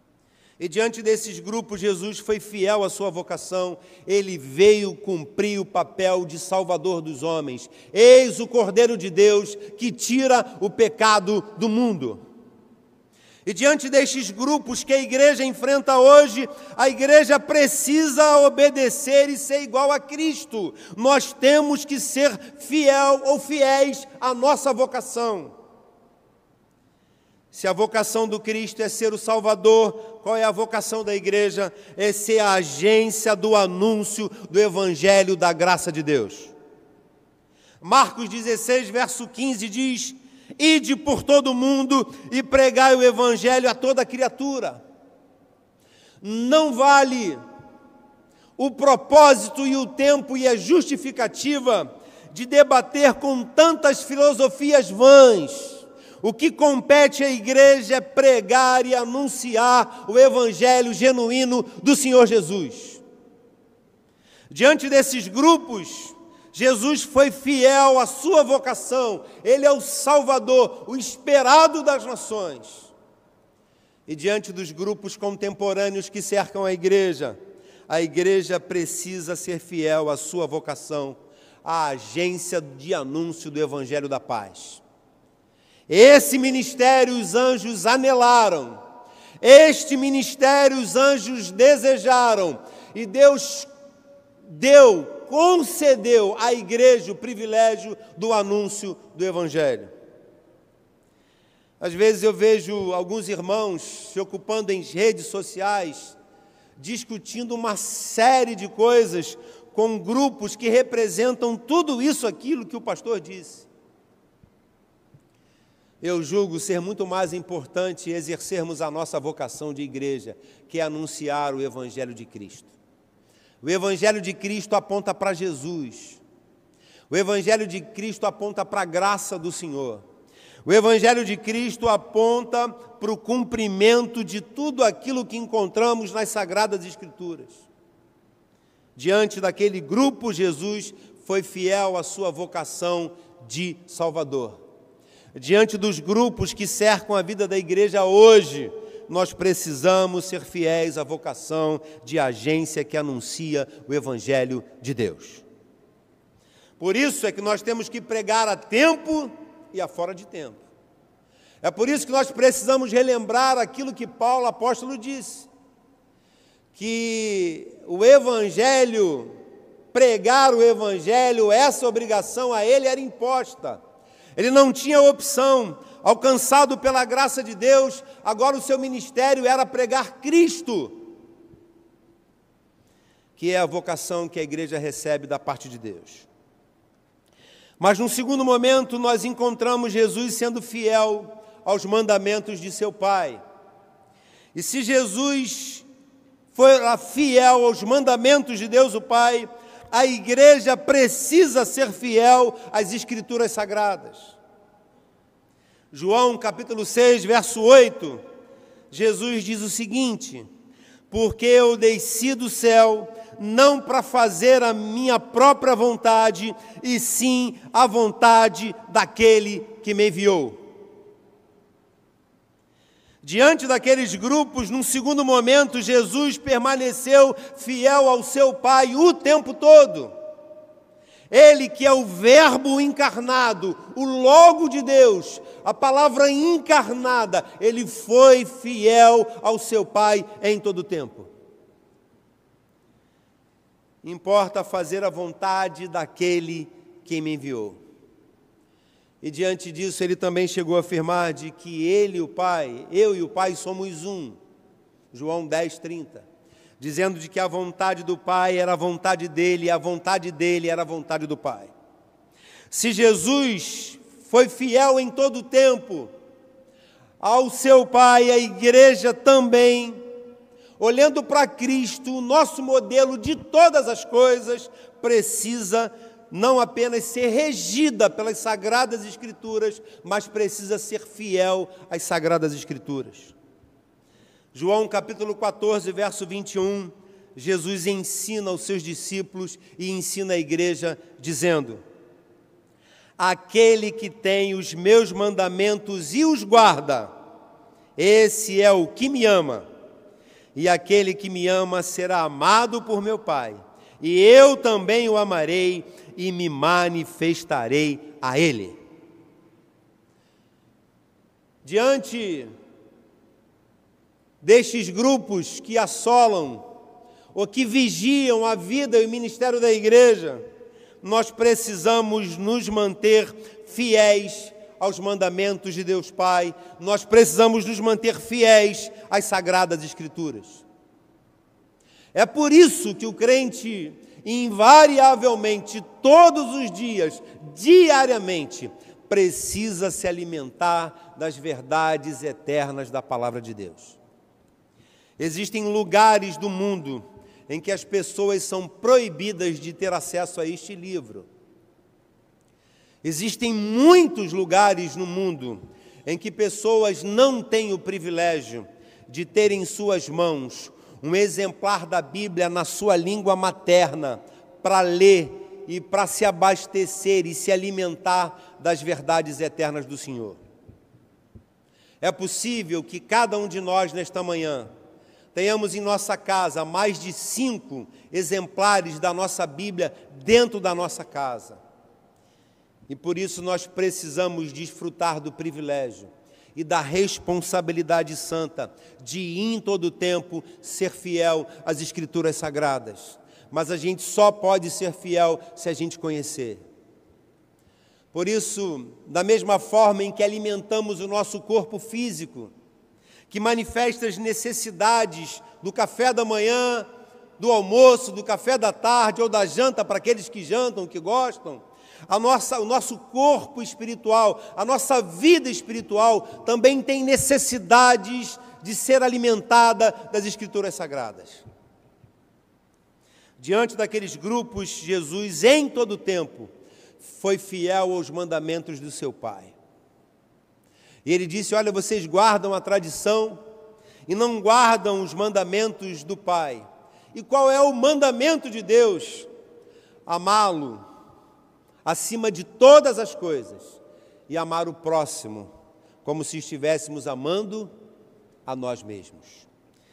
E diante desses grupos, Jesus foi fiel à sua vocação, ele veio cumprir o papel de Salvador dos homens. Eis o Cordeiro de Deus que tira o pecado do mundo. E diante destes grupos que a igreja enfrenta hoje, a igreja precisa obedecer e ser igual a Cristo. Nós temos que ser fiel ou fiéis à nossa vocação. Se a vocação do Cristo é ser o Salvador, qual é a vocação da igreja? É ser a agência do anúncio do Evangelho da graça de Deus. Marcos 16, verso 15 diz: Ide por todo o mundo e pregai o evangelho a toda criatura. Não vale o propósito e o tempo e a justificativa de debater com tantas filosofias vãs. O que compete à igreja é pregar e anunciar o evangelho genuíno do Senhor Jesus. Diante desses grupos, Jesus foi fiel à sua vocação, ele é o Salvador, o esperado das nações. E diante dos grupos contemporâneos que cercam a igreja, a igreja precisa ser fiel à sua vocação, à agência de anúncio do Evangelho da Paz. Esse ministério os anjos anelaram, este ministério os anjos desejaram, e Deus deu concedeu à igreja o privilégio do anúncio do Evangelho. Às vezes eu vejo alguns irmãos se ocupando em redes sociais, discutindo uma série de coisas com grupos que representam tudo isso, aquilo que o pastor disse. Eu julgo ser muito mais importante exercermos a nossa vocação de igreja, que é anunciar o Evangelho de Cristo. O Evangelho de Cristo aponta para Jesus. O Evangelho de Cristo aponta para a graça do Senhor. O Evangelho de Cristo aponta para o cumprimento de tudo aquilo que encontramos nas Sagradas Escrituras. Diante daquele grupo, Jesus foi fiel à sua vocação de Salvador. Diante dos grupos que cercam a vida da igreja hoje, nós precisamos ser fiéis à vocação de agência que anuncia o Evangelho de Deus. Por isso é que nós temos que pregar a tempo e a fora de tempo. É por isso que nós precisamos relembrar aquilo que Paulo apóstolo disse: que o Evangelho, pregar o Evangelho, essa obrigação a ele era imposta. Ele não tinha opção. Alcançado pela graça de Deus, agora o seu ministério era pregar Cristo, que é a vocação que a igreja recebe da parte de Deus. Mas num segundo momento, nós encontramos Jesus sendo fiel aos mandamentos de seu Pai. E se Jesus foi fiel aos mandamentos de Deus o Pai, a igreja precisa ser fiel às Escrituras Sagradas. João capítulo 6, verso 8, Jesus diz o seguinte: Porque eu desci do céu não para fazer a minha própria vontade, e sim a vontade daquele que me enviou. Diante daqueles grupos, num segundo momento, Jesus permaneceu fiel ao seu Pai o tempo todo. Ele que é o Verbo encarnado, o Logo de Deus, a palavra encarnada, ele foi fiel ao seu Pai em todo o tempo. Importa fazer a vontade daquele que me enviou. E diante disso, ele também chegou a afirmar de que ele e o Pai, eu e o Pai somos um. João 10, 30. Dizendo de que a vontade do Pai era a vontade dele, e a vontade dele era a vontade do Pai. Se Jesus foi fiel em todo o tempo ao seu Pai, a igreja também olhando para Cristo, o nosso modelo de todas as coisas, precisa não apenas ser regida pelas Sagradas Escrituras, mas precisa ser fiel às Sagradas Escrituras. João capítulo 14, verso 21, Jesus ensina aos seus discípulos e ensina a igreja, dizendo: Aquele que tem os meus mandamentos e os guarda, esse é o que me ama e aquele que me ama será amado por meu Pai, e eu também o amarei e me manifestarei a ele. Diante destes grupos que assolam ou que vigiam a vida e o ministério da igreja, nós precisamos nos manter fiéis aos mandamentos de Deus Pai, nós precisamos nos manter fiéis às Sagradas Escrituras. É por isso que o crente, invariavelmente, todos os dias, diariamente, precisa se alimentar das verdades eternas da palavra de Deus. Existem lugares do mundo em que as pessoas são proibidas de ter acesso a este livro. Existem muitos lugares no mundo em que pessoas não têm o privilégio de ter em suas mãos um exemplar da Bíblia na sua língua materna para ler e para se abastecer e se alimentar das verdades eternas do Senhor. É possível que cada um de nós nesta manhã tenhamos em nossa casa mais de cinco exemplares da nossa Bíblia dentro da nossa casa. E por isso nós precisamos desfrutar do privilégio e da responsabilidade santa de, em todo tempo, ser fiel às Escrituras Sagradas. Mas a gente só pode ser fiel se a gente conhecer. Por isso, da mesma forma em que alimentamos o nosso corpo físico, que manifesta as necessidades do café da manhã, do almoço, do café da tarde ou da janta para aqueles que jantam, que gostam, a nossa, o nosso corpo espiritual, a nossa vida espiritual também tem necessidades de ser alimentada das Escrituras Sagradas. Diante daqueles grupos, Jesus, em todo o tempo, foi fiel aos mandamentos do seu Pai. E ele disse: Olha, vocês guardam a tradição e não guardam os mandamentos do Pai. E qual é o mandamento de Deus? Amá-lo acima de todas as coisas e amar o próximo como se estivéssemos amando a nós mesmos.